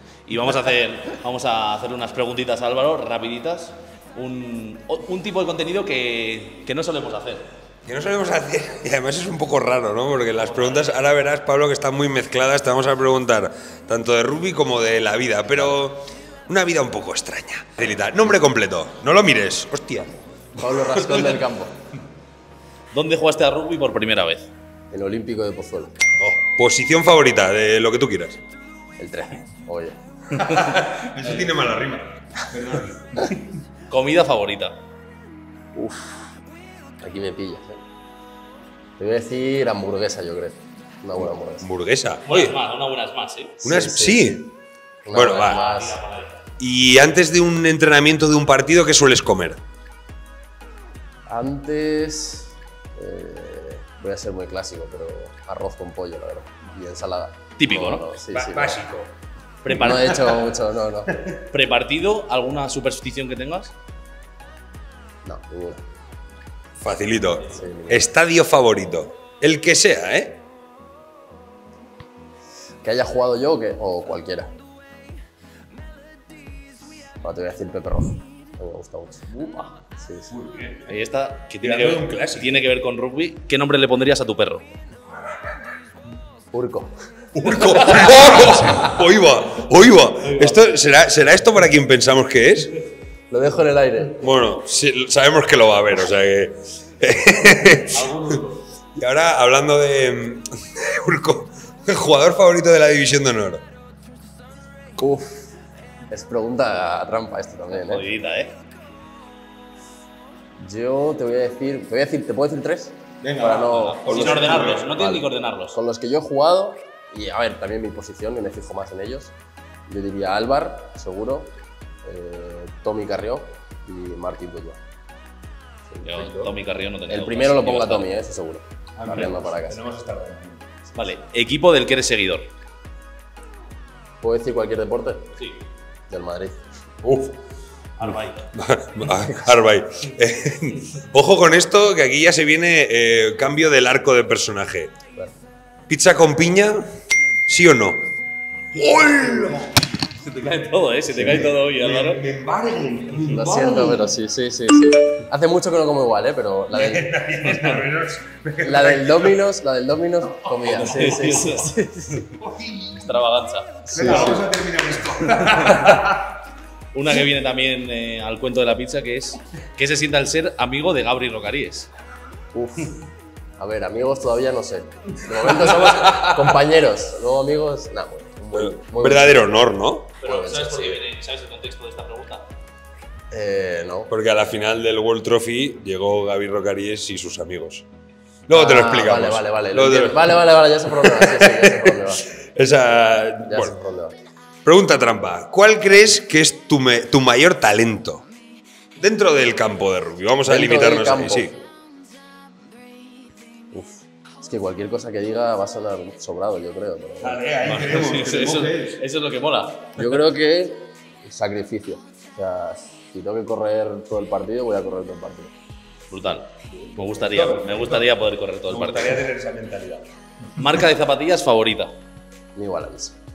Y vamos a hacer, vamos a hacer unas preguntitas a Álvaro, rapiditas. Un, un tipo de contenido que, que no solemos hacer. Que no solemos hacer, y además es un poco raro, ¿no? Porque las preguntas, ahora verás, Pablo, que están muy mezcladas, te vamos a preguntar tanto de rugby como de la vida, pero una vida un poco extraña. Facilita. Nombre completo, no lo mires, hostia. Pablo Rascón del Campo, ¿Dónde jugaste a rugby por primera vez? el Olímpico de Pozuelo. Oh, posición favorita, de lo que tú quieras. El 13. Oye. Eso tiene mala rima. Comida favorita. Uf. Aquí me pillas, ¿eh? Te voy a decir hamburguesa, yo creo. Una buena hamburguesa. Hamburguesa. Oye, es más, una buena es más, ¿eh? unas, sí, sí. Una Bueno, buena va. más. Y antes de un entrenamiento de un partido, ¿qué sueles comer? Antes. eh, voy a ser muy clásico, pero arroz con pollo, la verdad. Y ensalada. Típico, ¿no? sí, Ba- sí, básico. Prepar- No he hecho mucho, no, no. ¿Prepartido? ¿Alguna superstición que tengas? No, ninguna. Facilito. Sí. Estadio favorito. El que sea, ¿eh? Que haya jugado yo o, que, o cualquiera. Ahora te voy a decir Pepe Rojo. Me gusta mucho. Sí, sí. Ahí está, que tiene que, un ver, clásico. tiene que ver con rugby. ¿Qué nombre le pondrías a tu perro? Urco. Urco. ¡Oh! Hoy va, hoy va. Esto, ¿será, ¿Será esto para quien pensamos que es? Lo dejo en el aire. Bueno, sí, sabemos que lo va a ver, o sea que. y ahora, hablando de, de Urco, el jugador favorito de la División de Honor. Uf. Es pregunta trampa esto también, ¿eh? Jodidita, ¿eh? Yo te voy a decir, te voy a decir, ¿te puedo decir tres? Venga, Para no, Sin los- ordenarlos, no tienes Vale. ni que ordenarlos. Con los que yo he jugado, y a ver, también mi posición, que me fijo más en ellos, yo diría Álvar, seguro, eh, Tommy Carrió y Martín Dutua. Yo, Tommy Carrión no tenía El primero lo pongo a Tommy, ¿eh? eso seguro. Barriendo para casa. Vale, equipo del que eres seguidor. ¿Puedo decir cualquier deporte? Sí. Del Madrid. Uf. Arbay. Arbay. Eh, ojo con esto, que aquí ya se viene eh, cambio del arco de personaje. ¿Pizza con piña? ¿Sí o no? Se te cae todo, ¿eh? Se te cae todo hoy, Álvaro. Lo siento, pero sí, sí, sí, sí. Hace mucho que no como igual, ¿eh? Pero la del, la del Dominos, la del Dominos comía. Sí, sí, sí. sí, sí. Extravaganza. Sí, sí. a terminar esto. Una que viene también eh, al cuento de la pizza, que es que se sienta el ser amigo de Gabri Rocaríes. Uf. A ver, amigos todavía no sé. De momento somos compañeros. Luego amigos, nada, muy, muy, muy Verdadero honor, ¿no? Pero, Pues, ¿sabes por qué viene? ¿Sabes el contexto de esta pregunta? Eh, no. Porque a la final del World Trophy llegó Gaby Rocaríes y sus amigos. Luego te lo Ah, explicamos. Vale, vale, vale. lo Luego lo-. Vale, vale, vale, ya sé por dónde va. Sí, sí, ya sé por dónde va. Esa. Ya sé bueno, por dónde va. pregunta trampa. ¿Cuál crees que es tu, me- tu mayor talento? Dentro del campo de rugby. Vamos a Dentro limitarnos ahí, sí. Es que cualquier cosa que diga va a sonar sobrado, yo creo. pero- Sí, eso, es lo que mola. Yo creo que sacrificio. O sea, si tengo que correr todo el partido, voy a correr todo el partido. Brutal. Me gustaría, me gustaría poder correr todo el partido. tener esa mentalidad. Marca de zapatillas favorita. Ni Wallace.